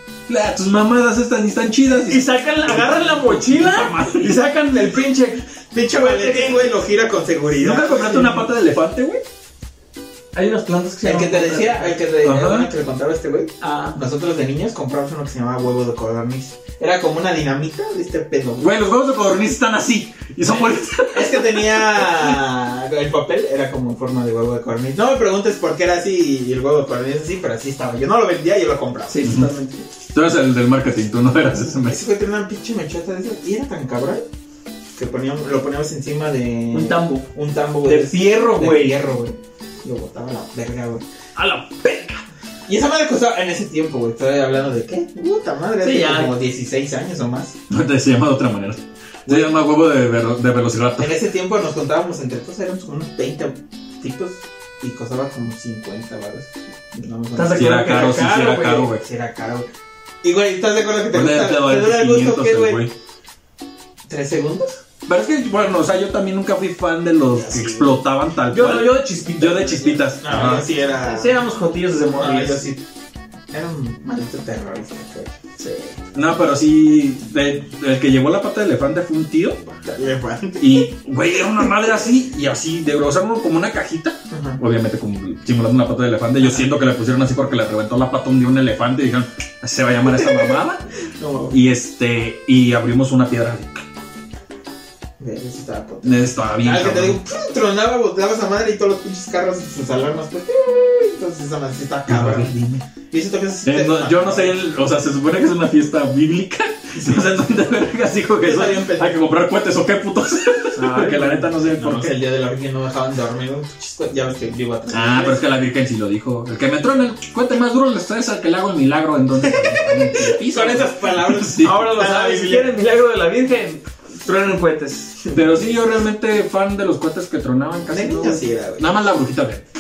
La- tus mamadas estas ni están chidas. Y sacan, agarran la mochila y sacan el pinche. Pinche maletín, güey, lo gira con seguridad. ¿Nunca compraste una pata de elefante, güey? Hay unas plantas que se El que te decía, el que te Ajá. el que te contaba este güey. Ah, Nosotros de niños compramos uno que se llamaba huevo de codorniz. Era como una dinamita de este pedo. Güey, los huevos de codorniz están así. Y son bonitos. Es que tenía el papel, era como en forma de huevo de codorniz. No me preguntes por qué era así y el huevo de codorniz es así, pero así estaba. Yo no lo vendía, yo lo compraba. sí, totalmente. Tú eras el del marketing, tú no eras ese mes. Ese güey tenía una pinche mechota de esas y era tan cabrón que poníamos, lo poníamos encima de Un tambo. un tambo güey, De fierro, Pues, de güey. hierro, güey. Lo botaba a la verga, güey. A la Y esa madre costaba en ese tiempo, güey. Estoy hablando de qué? Puta madre, Sí, hace ya. como 16 años o más. Entonces se llama de otra manera. Se llama huevo de, velo- de velociraptor. En ese tiempo nos contábamos entre todos, éramos como unos 30 tipos y costaba como 50 baros. No me acuerdo. ¿Estás Si de acuerdo era que era caro, sí, si caro, era güey? caro, güey. Si era caro. güey. Y güey, ¿estás de acuerdo que te Una gusta? vez te ¿Te dura valía el gusto 500 qué, el güey? güey. ¿Tres segundos? Pero es que, bueno, o sea, yo también nunca fui fan de los que explotaban tal Yo, cual. yo de chispito. Yo de chispitas. No, Ajá. yo Ah, sí era. Sí, éramos jotillos desde No, morrillos. Ah, yo sí. Era un maldito terrorista, güey. No, pero sí, de- el que llevó la pata de elefante fue un tío. Dale, güey. Y, güey, era una madre así y así, de grosor, ¿no? como una cajita. Ajá. Obviamente, como simulando una pata de elefante. Yo siento que la pusieron así porque le reventó la pata un día un elefante y dijeron, se va a llamar esa mamada. No, Y este, y abrimos una piedra. güey, eso estaba potente. Estaba bien. Ah, que te cabrón. digo, ¡pum! tronaba, botaba esa madre y todos los pinches carros sus alarmas, pues. ¡eh! Entonces esa madre sí está cabrón. Y siento que eso sí Eh, te- no, yo no sé, el- o sea, se supone que es una fiesta bíblica. No sé dónde vergas dijo que Está eso- bien pendejo. Ah, hay que comprar cohetes o qué putos. Porque la neta no sé No, por pues, qué. el día de la Virgen no dejaban dormir, güey. Chisco, Ya ves que vivo atrás. Ah, pero es que la Virgen sí lo dijo. El que me entró en el cohete más duro le estoy al que le hago el milagro entonces. Son esas palabras. Sí. Ahora lo Ah, sabes. Si Biblia. quieren milagro de la Virgen, truenen cohetes. Pero sí, yo realmente fan de los cohetes que tronaban De casi. no. niño sí era, güey. Nada más la brujita de.